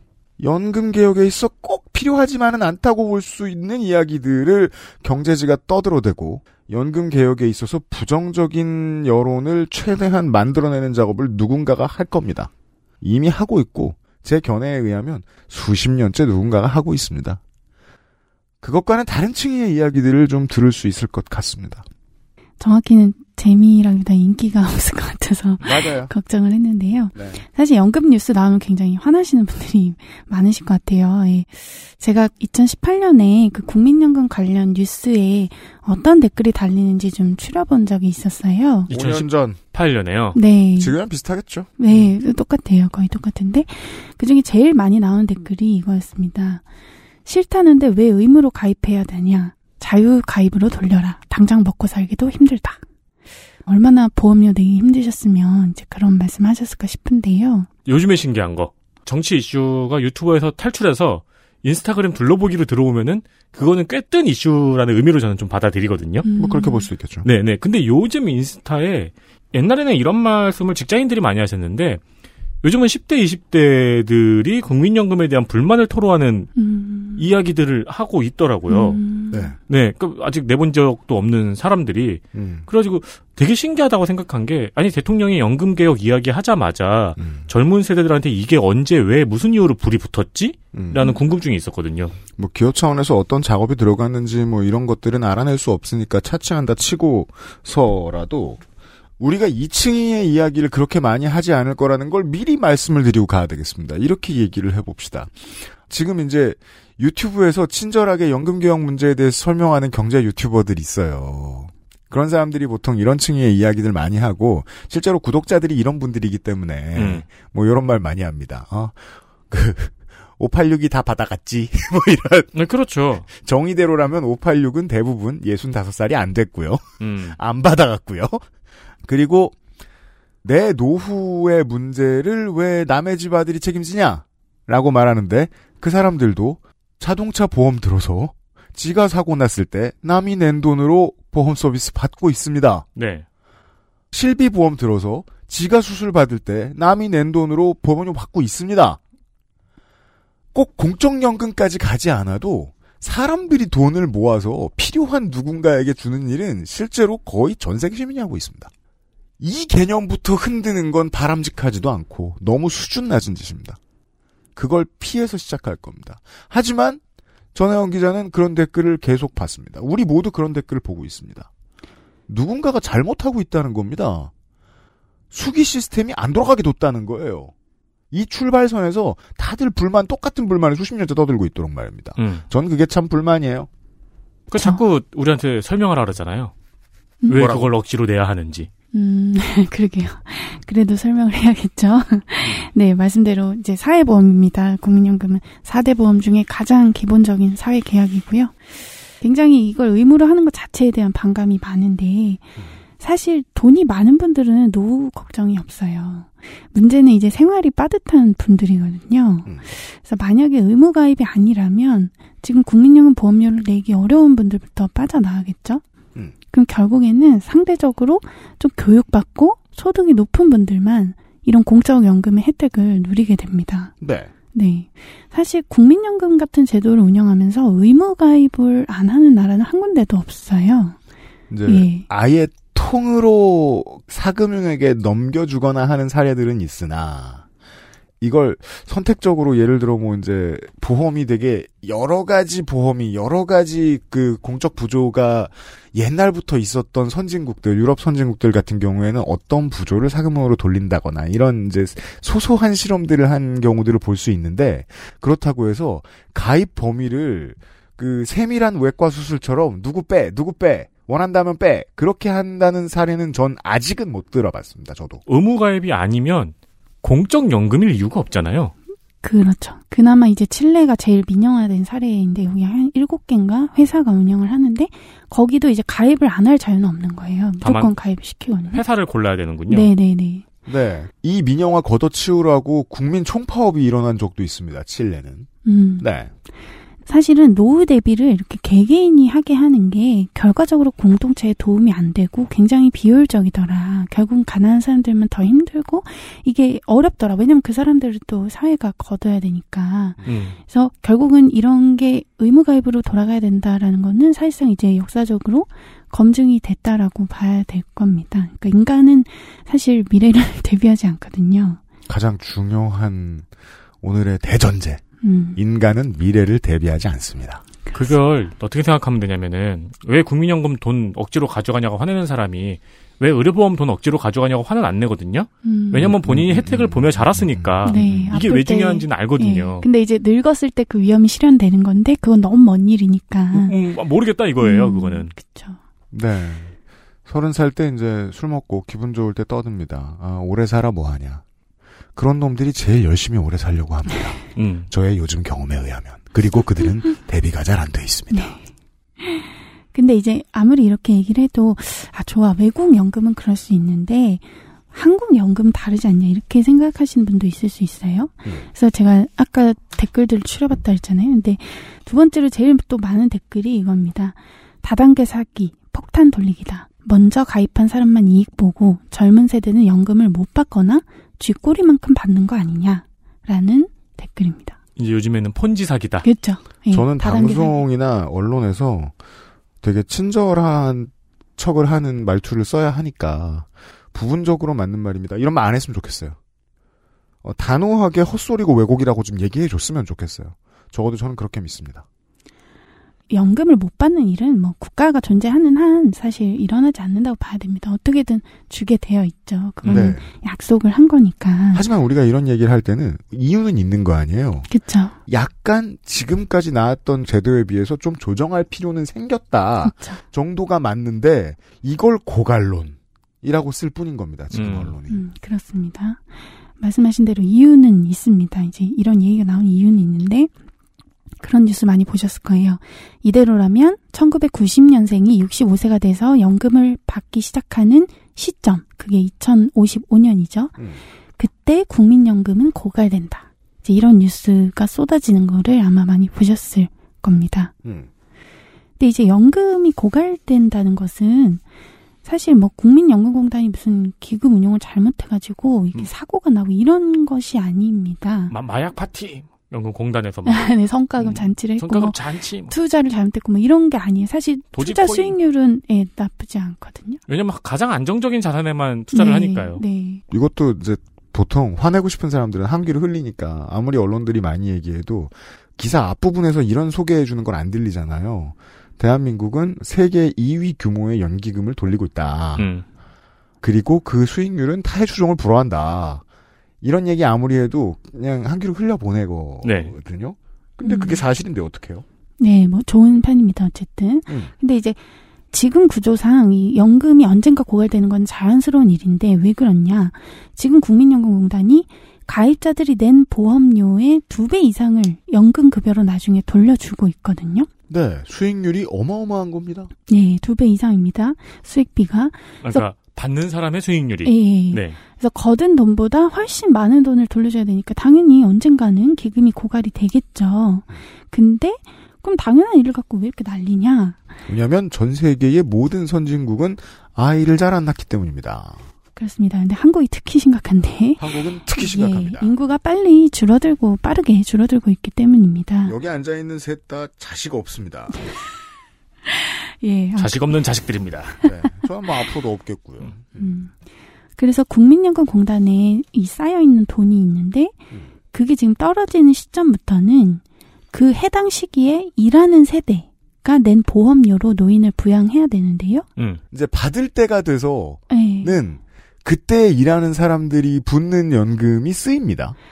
연금 개혁에 있어 꼭 필요하지만은 않다고 볼 수 있는 이야기들을 경제지가 떠들어대고 연금 개혁에 있어서 부정적인 여론을 최대한 만들어내는 작업을 누군가가 할 겁니다. 이미 하고 있고 제 견해에 의하면 수십 년째 누군가가 하고 있습니다. 그것과는 다른 층의 이야기들을 좀 들을 수 있을 것 같습니다. 정확히는 재미라기보다 인기가 없을 것 같아서 맞아요. 걱정을 했는데요. 네. 사실 연금 뉴스 나오면 굉장히 화나시는 분들이 많으실 것 같아요. 예. 제가 2018년에 그 국민연금 관련 뉴스에 어떤 댓글이 달리는지 좀 추려본 적이 있었어요. 5년 전. 8년에요. 네. 지금은 비슷하겠죠. 네, 똑같아요. 거의 똑같은데 그 중에 제일 많이 나온 댓글이 이거였습니다. 싫다는데 왜 의무로 가입해야 되냐? 자유 가입으로 돌려라. 당장 먹고 살기도 힘들다. 얼마나 보험료 내기 힘드셨으면 이제 그런 말씀 하셨을까 싶은데요. 요즘에 신기한 거 정치 이슈가 유튜버에서 탈출해서 인스타그램 둘러보기로 들어오면은 그거는 꽤 뜬 이슈라는 의미로 저는 좀 받아들이거든요. 음. 뭐 그렇게 볼 수 있겠죠. 네네. 근데 요즘 인스타에 옛날에는 이런 말씀을 직장인들이 많이 하셨는데 요즘은 10대, 20대들이 국민연금에 대한 불만을 토로하는 음. 이야기들을 하고 있더라고요. 음. 네. 네, 그 아직 내본 적도 없는 사람들이 음. 그래가지고 되게 신기하다고 생각한 게 아니 대통령이 연금 개혁 이야기 하자마자 음. 젊은 세대들한테 이게 언제 왜 무슨 이유로 불이 붙었지? 음. 라는 궁금증이 있었거든요. 뭐 기업 차원에서 어떤 작업이 들어갔는지 뭐 이런 것들은 알아낼 수 없으니까 차치한다 치고서라도 우리가 2층의 이야기를 그렇게 많이 하지 않을 거라는 걸 미리 말씀을 드리고 가야 되겠습니다. 이렇게 얘기를 해봅시다. 지금 이제 유튜브에서 친절하게 연금개혁 문제에 대해서 설명하는 경제 유튜버들이 있어요. 그런 사람들이 보통 이런 층의 이야기들 많이 하고 실제로 구독자들이 이런 분들이기 때문에 음. 뭐 이런 말 많이 합니다. 어, 그 586이 다 받아갔지. 뭐 이런 네, 그렇죠. 정의대로라면 586은 대부분 65살이 안 됐고요. 음. 안 받아갔고요. 그리고 내 노후의 문제를 왜 남의 집 아들이 책임지냐? 라고 말하는데 그 사람들도 자동차 보험 들어서 지가 사고 났을 때 남이 낸 돈으로 보험 서비스 받고 있습니다. 네. 실비 보험 들어서 지가 수술 받을 때 남이 낸 돈으로 보험료 받고 있습니다. 꼭 공적연금까지 가지 않아도 사람들이 돈을 모아서 필요한 누군가에게 주는 일은 실제로 거의 전 세계 시민이 하고 있습니다. 이 개념부터 흔드는 건 바람직하지도 않고 너무 수준 낮은 짓입니다. 그걸 피해서 시작할 겁니다. 하지만 전혜원 기자는 그런 댓글을 계속 봤습니다. 우리 모두 그런 댓글을 보고 있습니다. 누군가가 잘못하고 있다는 겁니다. 수기 시스템이 안 돌아가게 뒀다는 거예요. 이 출발선에서 다들 불만 똑같은 불만을 수십 년째 떠들고 있도록 말입니다. 음. 전 그게 참 불만이에요. 그 자꾸 우리한테 설명을 하라잖아요. 음. 왜 뭐라고? 그걸 억지로 내야 하는지. 음, 그러게요. 그래도 설명을 해야겠죠. 네, 말씀대로 이제 사회보험입니다. 국민연금은 4대 보험 중에 가장 기본적인 사회계약이고요. 굉장히 이걸 의무로 하는 것 자체에 대한 반감이 많은데, 사실 돈이 많은 분들은 노후 걱정이 없어요. 문제는 이제 생활이 빠듯한 분들이거든요. 그래서 만약에 의무 가입이 아니라면 지금 국민연금 보험료를 내기 어려운 분들부터 빠져나가겠죠. 그럼 결국에는 상대적으로 좀 교육받고 소득이 높은 분들만 이런 공적 연금의 혜택을 누리게 됩니다. 네. 네. 사실 국민연금 같은 제도를 운영하면서 의무 가입을 안 하는 나라는 한 군데도 없어요. 이제 예. 아예 통으로 사금융에게 넘겨주거나 하는 사례들은 있으나 이걸 선택적으로 예를 들어 뭐 이제 보험이 되게 여러 가지 보험이 여러 가지 그 공적 부조가 옛날부터 있었던 선진국들 유럽 선진국들 같은 경우에는 어떤 부조를 사금으로 돌린다거나 이런 이제 소소한 실험들을 한 경우들을 볼 수 있는데 그렇다고 해서 가입 범위를 그 세밀한 외과 수술처럼 누구 빼 누구 빼 원한다면 빼 그렇게 한다는 사례는 전 아직은 못 들어봤습니다. 저도. 의무 가입이 아니면 공적 연금일 이유가 없잖아요. 그렇죠. 그나마 이제 칠레가 제일 민영화된 사례인데 여기 한 일곱 개인가 회사가 운영을 하는데 거기도 이제 가입을 안 할 자유는 없는 거예요. 무조건 다만 가입을 시키거든요. 회사를 골라야 되는군요. 네네네. 네. 이 민영화 걷어치우라고 국민 총파업이 일어난 적도 있습니다. 칠레는. 음. 네. 사실은 노후 대비를 이렇게 개개인이 하게 하는 게 결과적으로 공동체에 도움이 안 되고 굉장히 비효율적이더라. 결국은 가난한 사람들만 더 힘들고 이게 어렵더라. 왜냐면 그 사람들을 또 사회가 걷어야 되니까. 음. 그래서 결국은 이런 게 의무가입으로 돌아가야 된다라는 거는 사실상 이제 역사적으로 검증이 됐다라고 봐야 될 겁니다. 그러니까 인간은 사실 미래를 대비하지 않거든요. 가장 중요한 오늘의 대전제. 음. 인간은 미래를 대비하지 않습니다. 그걸 어떻게 생각하면 되냐면은 왜 국민연금 돈 억지로 가져가냐고 화내는 사람이 왜 의료보험 돈 억지로 가져가냐고 화는 안 내거든요. 음. 왜냐면 본인이 혜택을 보며 자랐으니까 네, 이게 왜 때, 중요한지는 알거든요. 예. 근데 이제 늙었을 때 그 위험이 실현되는 건데 그건 너무 먼 일이니까. 음, 모르겠다 이거예요. 음, 그거는. 그쵸. 네. 서른 살 때 이제 술 먹고 기분 좋을 때 떠듭니다. 아, 오래 살아 뭐하냐. 그런 놈들이 제일 열심히 오래 살려고 합니다. 음. 저의 요즘 경험에 의하면. 그리고 그들은 대비가 잘 안 돼 있습니다. 근데 이제 아무리 이렇게 얘기를 해도 아 좋아 외국 연금은 그럴 수 있는데 한국 연금 다르지 않냐 이렇게 생각하시는 분도 있을 수 있어요. 그래서 제가 아까 댓글들을 추려봤다 했잖아요. 근데 두 번째로 제일 또 많은 댓글이 이겁니다. 다단계 사기, 폭탄 돌리기다. 먼저 가입한 사람만 이익 보고 젊은 세대는 연금을 못 받거나 쥐꼬리만큼 받는 거 아니냐라는 댓글입니다. 이제 요즘에는 폰지 사기다. 그렇죠. 예, 저는 다단계 사기. 방송이나 언론에서 되게 친절한 척을 하는 말투를 써야 하니까 부분적으로 맞는 말입니다. 이런 말 안 했으면 좋겠어요. 어, 단호하게 헛소리고 왜곡이라고 좀 얘기해 줬으면 좋겠어요. 적어도 저는 그렇게 믿습니다. 연금을 못 받는 일은 뭐 국가가 존재하는 한 사실 일어나지 않는다고 봐야 됩니다. 어떻게든 주게 되어 있죠. 그거는 네. 약속을 한 거니까. 하지만 우리가 이런 얘기를 할 때는 이유는 있는 거 아니에요. 그렇죠. 약간 지금까지 나왔던 제도에 비해서 좀 조정할 필요는 생겼다 정도가 맞는데 이걸 고갈론이라고 쓸 뿐인 겁니다. 지금 언론이. 음, 그렇습니다. 말씀하신 대로 이유는 있습니다. 이제 이런 얘기가 나온 이유는 있는데 그런 뉴스 많이 보셨을 거예요. 이대로라면 1990년생이 65세가 돼서 연금을 받기 시작하는 시점, 그게 2055년이죠. 음. 그때 국민연금은 고갈된다. 이제 이런 뉴스가 쏟아지는 거를 아마 많이 보셨을 겁니다. 음. 근데 이제 연금이 고갈된다는 것은 사실 뭐 국민연금공단이 무슨 기금 운용을 잘못해가지고 이게 사고가 나고 이런 것이 아닙니다. 마, 마약 파티 연금 공단에서 막 네, 성과금 잔치를 했고 성과금 뭐 잔치 뭐. 투자를 잘못했고 뭐 이런 게 아니에요. 사실 도지 투자 코인. 수익률은 예, 나쁘지 않거든요. 왜냐면 가장 안정적인 자산에만 투자를 네, 하니까요. 네. 이것도 이제 보통 화내고 싶은 사람들은 한귀를 흘리니까 아무리 언론들이 많이 얘기해도 기사 앞부분에서 이런 소개해 주는 건 안 들리잖아요. 대한민국은 세계 2위 규모의 연기금을 돌리고 있다. 음. 그리고 그 수익률은 타의 추종을 불허한다. 이런 얘기 아무리 해도 그냥 한귀를 흘려 보내거든요. 근데 그게 사실인데 어떡해요? 네, 뭐 좋은 편입니다. 어쨌든. 음. 근데 이제 지금 구조상 이 연금이 언젠가 고갈되는 건 자연스러운 일인데 왜 그렇냐? 지금 국민연금공단이 가입자들이 낸 보험료의 두 배 이상을 연금 급여로 나중에 돌려주고 있거든요. 네, 수익률이 어마어마한 겁니다. 네, 두 배 이상입니다. 수익비가. 그러니까 받는 사람의 수익률이. 예. 네. 그래서 거둔 돈보다 훨씬 많은 돈을 돌려줘야 되니까 당연히 언젠가는 기금이 고갈이 되겠죠. 근데 그럼 당연한 일을 갖고 왜 이렇게 난리냐? 왜냐하면 전 세계의 모든 선진국은 아이를 잘 안 낳기 때문입니다. 그렇습니다. 근데 한국이 특히 심각한데. 한국은 특히 심각합니다. 예, 인구가 빨리 줄어들고 빠르게 줄어들고 있기 때문입니다. 여기 앉아 있는 셋 다 자식 없습니다. 예. 아, 자식 없는 자식들입니다. 네, 저는 뭐 앞으로도 없겠고요. 음. 그래서 국민연금공단에 이 쌓여 있는 돈이 있는데 그게 지금 떨어지는 시점부터는 그 해당 시기에 일하는 세대 가 낸 보험료로 노인을 부양해야 되는데요. 음. 이제 받을 때가 돼서는 네. 그때 일하는 사람들이 붙는 연금이 쓰입니다.